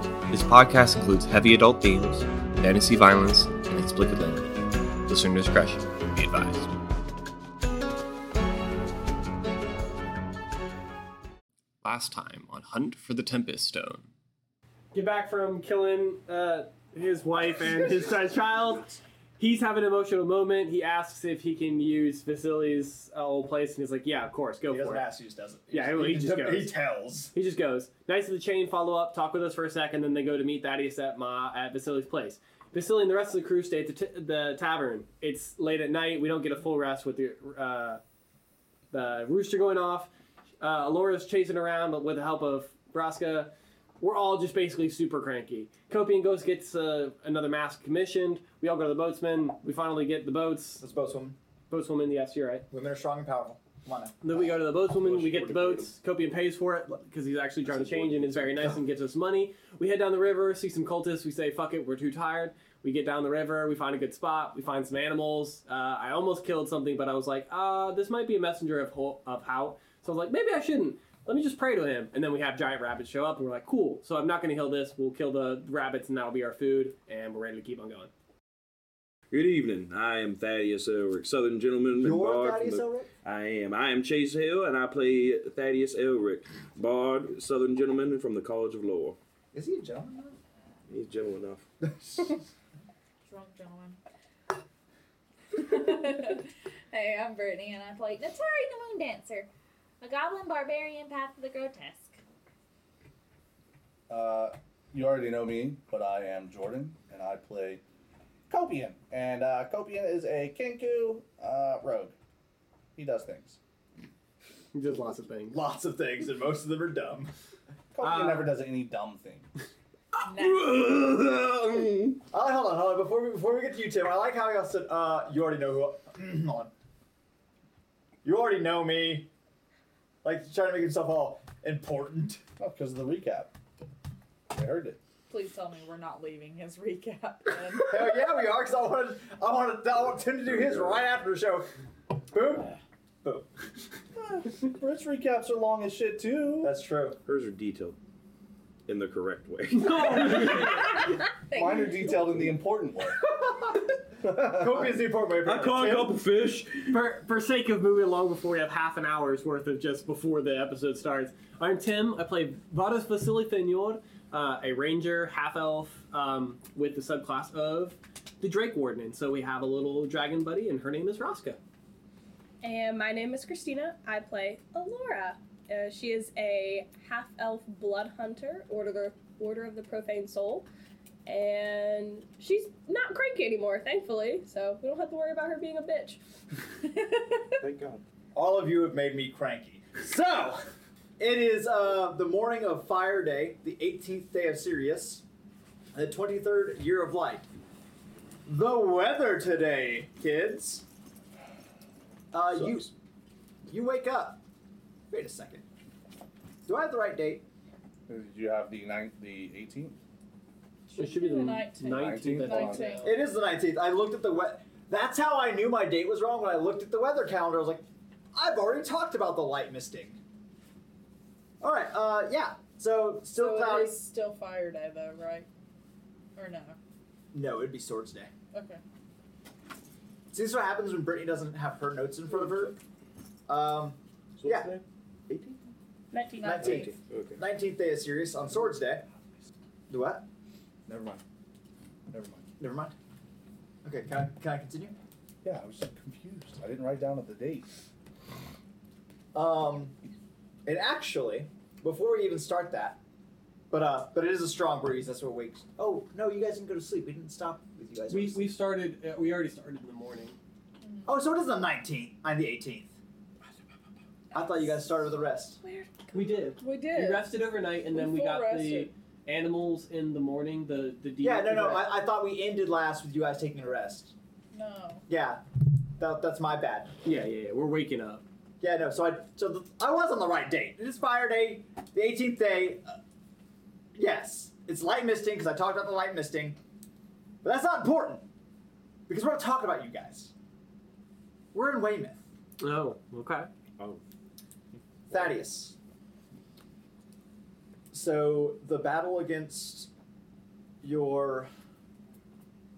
This podcast includes heavy adult themes, fantasy violence, and explicit language. Listener discretion be advised. Last time on Hunt for the Tempest Stone, get back from killing uh, his wife and his size child. He's having an emotional moment. He asks if he can use Vasily's uh, old place, and he's like, "Yeah, of course, go He for doesn't it." ask, he just does it. Yeah, he- he just goes. He tells. He just goes. Knights of the Chain follow up, talk with us for a second, then they go to meet Thaddeus at Ma at Vasily's place. Vasily and the rest of the crew stay at the, t- the tavern. It's late at night. We don't get a full rest with the uh, the rooster going off. Uh, Alora's chasing around, but with the help of Braska, we're all just basically super cranky. Copian goes gets uh, another mask commissioned. We all go to the boatsman. We finally get the boats. Let's boatswoman. Boatswoman, yes, you're right. Women are strong and powerful. Come on now. Then we go to the boatswoman, we get the boats. Copian pays for it because he's actually trying to change and is very nice and gives us money. We head down the river, see some cultists. We say, fuck it, we're too tired. We get down the river, we find a good spot, we find some animals. Uh, I almost killed something, but I was like, uh, this might be a messenger of, Ho- of Hout. So I was like, maybe I shouldn't. Let me just pray to him. And then we have giant rabbits show up, and we're like, cool. So I'm not going to kill this. We'll kill the rabbits, and that'll be our food, and we're ready to keep on going. Good evening. I am Thaddeus Elric, Southern gentleman. and bard from the- I am. I am Chase Hill, and I play Thaddeus Elric, Bard, Southern gentleman from the College of Lore. Is he a gentleman? He's gentle enough. drunk gentleman. hey, I'm Brittany, and I play Natari the Moon Dancer, a goblin barbarian path of the grotesque. Uh, you already know me, but I am Jordan, and I play Copian. And uh, Copian is a Kenku uh, rogue. He does things. Just lots of things. Lots of things, and most of them are dumb. Copian Uh, never does any dumb thing. Nice. I like, hold on, hold on. Before we, before we get to you, Tim, I like how y'all said, uh, you already know who. hold on. You already know me. Like, trying to make himself all important. Oh, because of the recap. I heard it. Please tell me we're not leaving his recap. Then. Hell yeah, we are, because I wanted, I, wanted, I want Tim to do his right after the show. Boom. Boom. Rich recaps are long as shit, too. That's true. Hers are detailed in the correct way. Thank Mine are you. detailed in the important one. Kobe is the important way. I caught a Tim- couple fish. for, for sake of moving along before we have half an hour's worth of just before the episode starts i'm tim i play vadas vasily Fenor, uh, a ranger half elf um, with the subclass of the drake warden and so we have a little dragon buddy and her name is Roska. And my name is Christina. I play Alora. Uh, she is a half elf blood hunter, order order of the profane soul, and she's not cranky anymore, thankfully. So we don't have to worry about her being a bitch. Thank God. all of you have made me cranky. So, it is uh, the morning of Fire Day, the 18th day of Sirius, the 23rd year of light. The weather today, kids. Uh, you Sucks. you wake up. Wait a second. Do I have the right date? Did you have the ninth, the 18th? it should be the 19th. 19th, I think. 19th. It is the 19th. I looked at the wet. That's how I knew my date was wrong when I looked at the weather calendar. I was like, I've already talked about the light misting. All right. Uh, yeah. So so still cloudy. it is still fire day, though, right? Or no? No, it'd be Swords Day. Okay. See, this is what happens when Brittany doesn't have her notes in front of her. Um, So yeah, what's that? 18? 19. 19th. Okay. 19th day of Sirius on Swords Day. Do what? Never mind. Never mind. Never mind. Okay, can I, can I continue? Yeah, I was just confused. I didn't write down the date. Um, and actually, before we even start that, but uh, but it is a strong breeze. That's what wakes. Oh no, you guys didn't go to sleep. We didn't stop with you guys. we, we started uh, we already started in the morning oh, so it is the 19th. I'm the 18th. I thought you guys started with the rest. Where? we did We we did. rested overnight and We then we full got rested. the animals in the morning the the Yeah, no, no. the- I, I thought we ended last with you guys taking a rest. No. Yeah, that, that's my bad. yeah yeah yeah we're waking up Yeah, no. So I so the, I was on the right date. It is Fire Day, the 18th day. Uh, yes, it's light misting because I talked about the light misting, but that's not important because we're not talking about you guys. We're in Weymouth. oh okay Oh. Thaddeus. So the battle against your